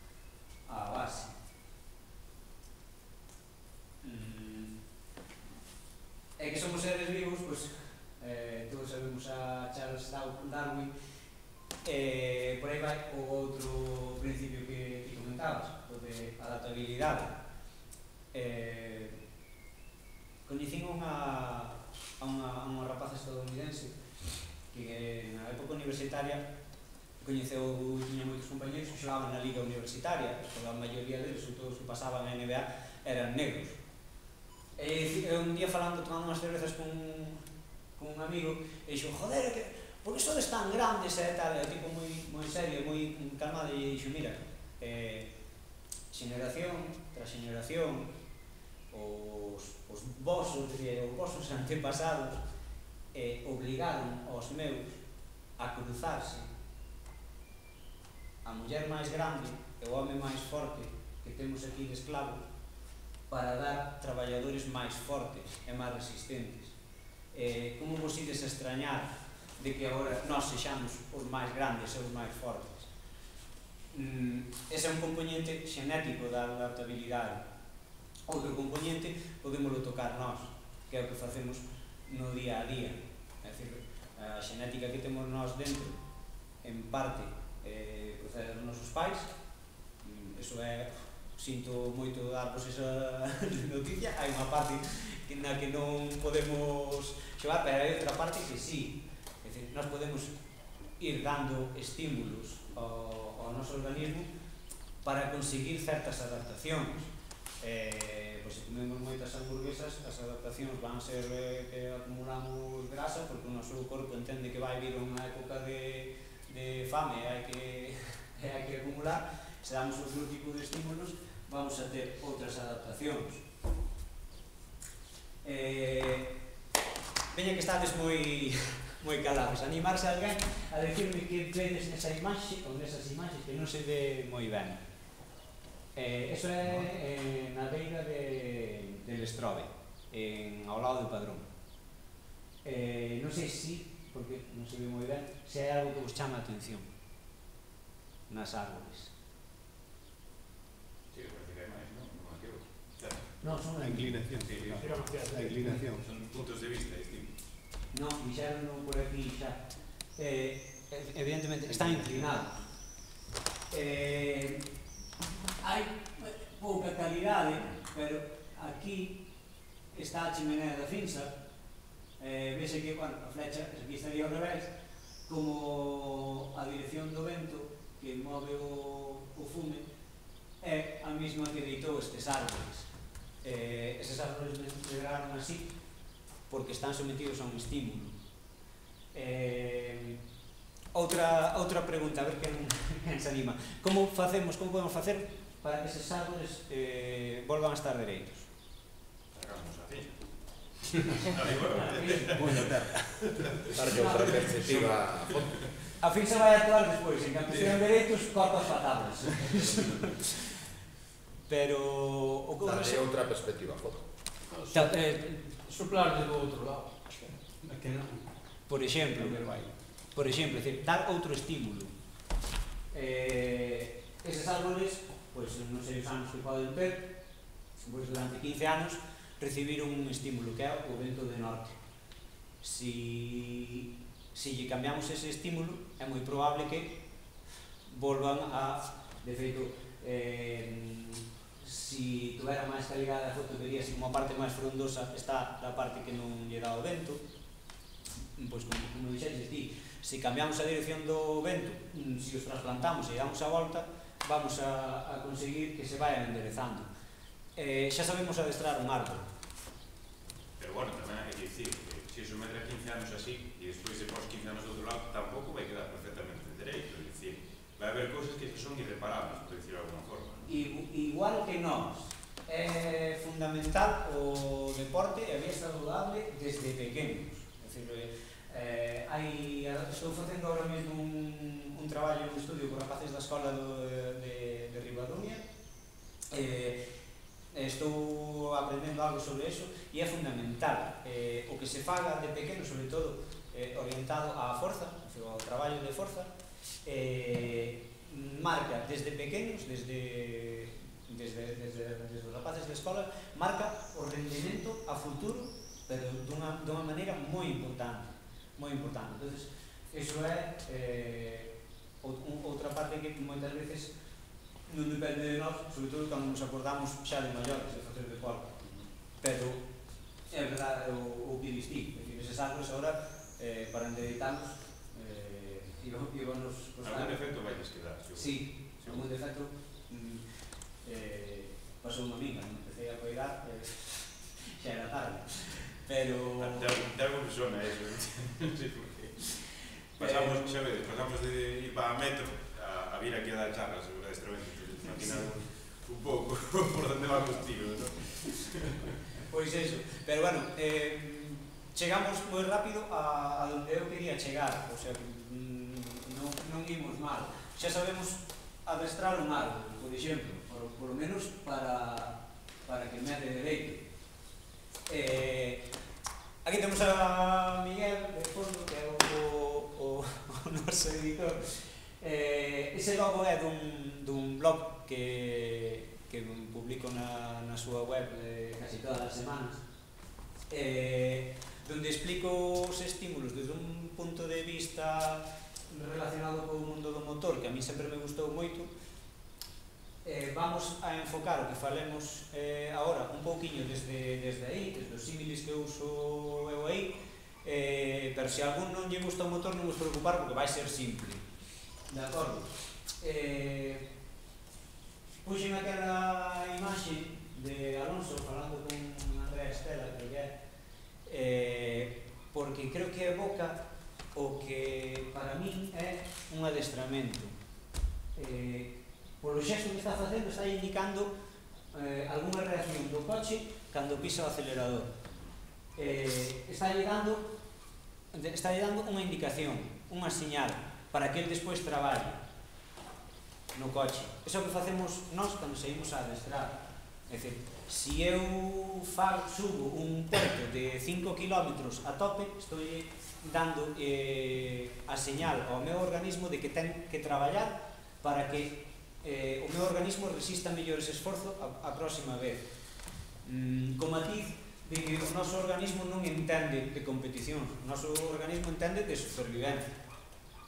á base. Mm é que somos seres vivos, pois, eh, todos sabemos a Charles Darwin, eh, por aí vai o outro principio que, que comentabas, o de adaptabilidade. Eh, coñecín unha, a unha, a unha rapaza estadounidense que na época universitaria coñeceu tiña moitos compañeros que xogaban na liga universitaria, pois a maioría deles, todos que pasaban a NBA, eran negros E un día falando, tomando unhas cervezas con, con un amigo, e dixo, joder, que, por que sodes tan grandes e tal, e tipo moi, moi serio, moi calmado, e dixo, mira, eh, xeneración tras xeneración, os, os vosos, diría, os vosos antepasados, eh, obligaron aos meus a cruzarse. A muller máis grande e o home máis forte que temos aquí de esclavos para dar traballadores máis fortes e máis resistentes. Eh, como vos ides extrañar de que agora nós sexamos os máis grandes e os máis fortes? Mm, ese é un componente xenético da adaptabilidade. Outro componente podemos tocar nós, que é o que facemos no día a día. É dicir, a xenética que temos nós dentro, en parte, eh, procede dos nosos pais, mm, eso é sinto moito darvos esa noticia, hai unha parte que na que non podemos chevar, pero hai outra parte que sí. É dicir, nós podemos ir dando estímulos ao, ao noso organismo para conseguir certas adaptacións. Eh, pois se comemos moitas hamburguesas, as adaptacións van ser eh, que acumulamos grasa porque o noso corpo entende que vai vir unha época de, de fame, hai que, hai que acumular, se damos outro tipo de estímulos, vamos a ter outras adaptacións. Eh, veña que estades moi moi calados. Animarse alguén a decirme que vedes nesa imaxe ou nesas imaxes que non se ve moi ben. Eh, eso é eh, na beira de, del Estrobe, en, ao lado de Padrón. Eh, non sei se, porque non se ve moi ben, se hai algo que vos chama a atención nas árboles. Non, son a inclinación. Sí, sí. A inclinación. Son puntos de vista distintos. Non, fixeron por aquí xa. Eh, evidentemente, está inclinado. Eh, hai pouca calidade, ¿eh? pero aquí está a chimenea da Finsa. Eh, vese que, bueno, a flecha, aquí estaría ao revés, como a dirección do vento que move o, o fume é a mesma que deitou estes árboles eh, esas árboles medraron así porque están sometidos a un estímulo. Eh, outra, outra pregunta, a ver quen, quen se anima. Como facemos, como podemos facer para que eses árboles eh, volvan a estar dereitos? Tragamos a filla. Bueno, claro. Darlle outra perspectiva a fondo. A fin se vai actuar despois, en canto sean dereitos, cortas patadas. Pero o que Darlle outra perspectiva, foto. Ta, eh, soplarlle do outro lado. É que non. Por exemplo, por exemplo, decir, dar outro estímulo. Eh, eses árboles, pois pues, non sei os anos que poden ter, pois durante 15 anos recibiron un estímulo que é o vento de norte. Si se si lle cambiamos ese estímulo, é moi probable que volvan a, de feito, eh, si tuvera máis calidade a foto vería se a parte máis frondosa está a parte que non lle dá o vento pois como, como dixeres ti se cambiamos a dirección do vento mm, se os trasplantamos e damos a volta vamos a, a conseguir que se vayan enderezando. Eh, xa sabemos adestrar un árbol. Pero bueno, tamén hai que dicir que se iso medra 15 anos así e despois se pos 15 anos do outro lado tampouco vai quedar perfectamente dereito é dicir, vai haber cousas que son irreparables igual que nós. É fundamental o deporte e a vida saludable desde pequenos. Decir, eh, hai, estou facendo agora mesmo un, un traballo, un estudio con rapaces da escola do, de, de Ribadumia. Eh, estou aprendendo algo sobre eso e é fundamental eh, o que se faga de pequeno, sobre todo, eh, orientado á forza, ao traballo de forza, eh, marca desde pequenos, desde, desde, desde, desde os rapaces de escola, marca o rendimento a futuro, pero dunha, dunha maneira moi importante. Moi importante. Entonces, eso é eh, outra parte que moitas veces non depende de nós, sobre todo cando nos acordamos xa de maiores de facer deporte. Pero é verdade o, o que distí, eses árboles agora eh, para endereitarnos iba nos costar... Algún efecto vai quedar. Si, sí, algún defecto mm, eh, pasou unha minha, non empecé a coirar, eh, xa era tarde. Pero... Ah, Te algo que sona eso, sí, porque... Pasamos, xa vedes, pasamos de ir para a metro a, a vir aquí a dar charlas sobre a Estremente, imaginar un, pouco por onde van os tiros, non? pois eso, pero bueno, eh, chegamos moi rápido a, a donde eu quería chegar, o sea, que non, non imos mal. Xa sabemos adestrar un árbol, por exemplo, por, por lo menos para, para que me de dereito. Eh, aquí temos a Miguel, de fondo, que é o, o, o noso editor. Eh, ese logo é dun, dun blog que, que publico na, na súa web eh, casi todas as semanas. Eh, donde explico os estímulos desde un punto de vista relacionado co mundo do motor, que a mí sempre me gustou moito, eh, vamos a enfocar o que falemos eh, ahora un pouquiño desde, desde aí, desde os símiles que uso eu aí, eh, pero se algún non lle gusta o motor non vos preocupar porque vai ser simple. De acordo? Eh, puxen aquela imaxe de Alonso falando con Andrea Estela, creo que é, eh, porque creo que evoca o que para mí é un adestramento. Eh, polo xesto que está facendo está indicando eh, alguna reacción do coche cando pisa o acelerador. Eh, está lle dando está lle dando unha indicación, unha señal para que el despois traballe no coche. Eso que facemos nós cando seguimos a adestrar. É dicir, Si eu far, subo un puerto de 5 km a tope, estou dando eh, a señal ao meu organismo de que ten que traballar para que eh, o meu organismo resista mellor ese esforzo a, a próxima vez. Mm, co matiz de que o noso organismo non entende de competición, o noso organismo entende de supervivencia.